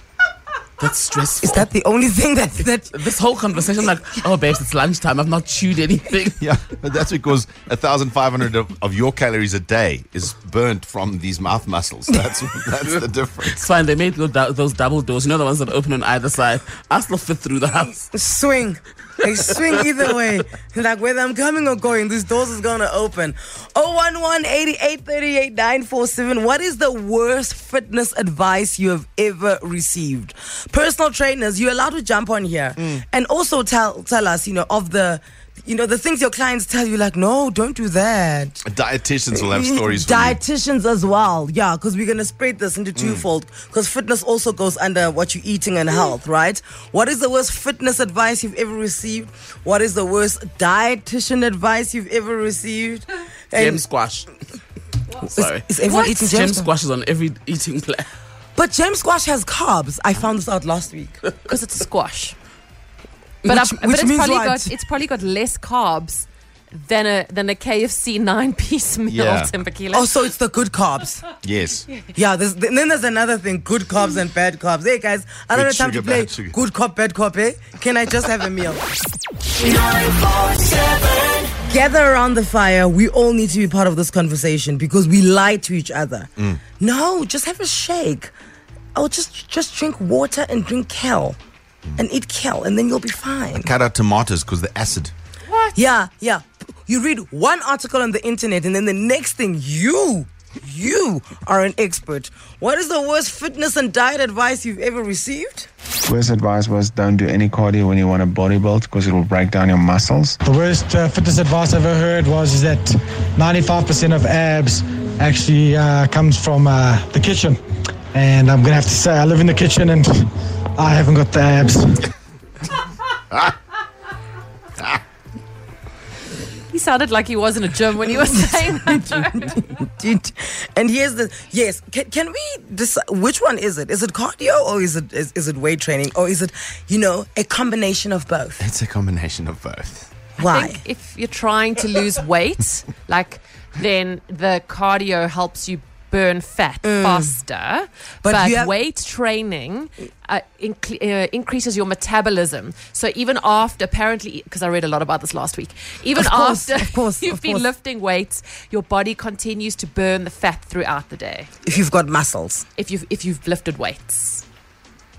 That's stressful. Is that the only thing that. that this whole conversation, like, oh, babes, it's lunchtime. I've not chewed anything. Yeah, but that's because thousand five hundred of, of your calories a day is burnt from these mouth muscles. That's that's the difference. It's fine. They made those dou- those double doors. You know the ones that open on either side. I still fit through the house. swing. They swing either way. Like whether I'm coming or going, these doors is gonna open. 011 8838 947. What is the worst fitness advice you have ever received? Personal trainers, you're allowed to jump on here and also tell tell us, you know, of the you know, the things your clients tell you, like, no, don't do that. Dietitians will have stories. for you. Mm, Mm. Dietitians as well, yeah, because we're gonna spread this into twofold. Because fitness also goes under what you're eating and health, right? What is the worst fitness advice you've ever received? What is the worst dietitian advice you've ever received? Gem And squash. is, Sorry. is everyone eating Gem jam squash? squash is on every eating plan. But jam squash has carbs. I found this out last week. because it's a squash. But, Which- I've, which but it's means probably what? got it's probably got less carbs than a than a KFC nine piece meal, Yeah. Timber Keeler. Oh, so it's the good carbs. Yes. Yeah, there's, th- then there's another thing good carbs and bad carbs. Hey, guys, I don't have Good time to sugar, play bad sugar. good cop, bad cop, eh? Can I just have a meal? Gather around the fire. We all need to be part of this conversation because we lie to each other. Mm. No, just have a shake. Or just just drink water and drink kale Mm. and eat kale, and then you'll be fine. Cut out tomatoes because the acid. Yeah, yeah. You read one article on the internet, and then the next thing you, you are an expert. What is the worst fitness and diet advice you've ever received? Worst advice was don't do any cardio when you want to bodybuild because it will break down your muscles. The worst uh, fitness advice I've ever heard was is that 95% of abs actually uh, comes from uh, the kitchen. And I'm going to have to say, I live in the kitchen and I haven't got the abs. He sounded like he was in a gym when he was saying that. Did- And here's the yes. Can, can we decide which one is it? Is it cardio or is it is, is it weight training or is it you know a combination of both? It's a combination of both. Why? think if you're trying to lose weight, like then the cardio helps you burn fat faster. Mm. But But, you have- weight training uh, inc- uh, increases your metabolism. So even after, apparently, because I read a lot about this last week, even Of course, after of course, you've of been course. lifting weights, your body continues to burn the fat throughout the day. if you've got muscles, If you've if you've lifted weights,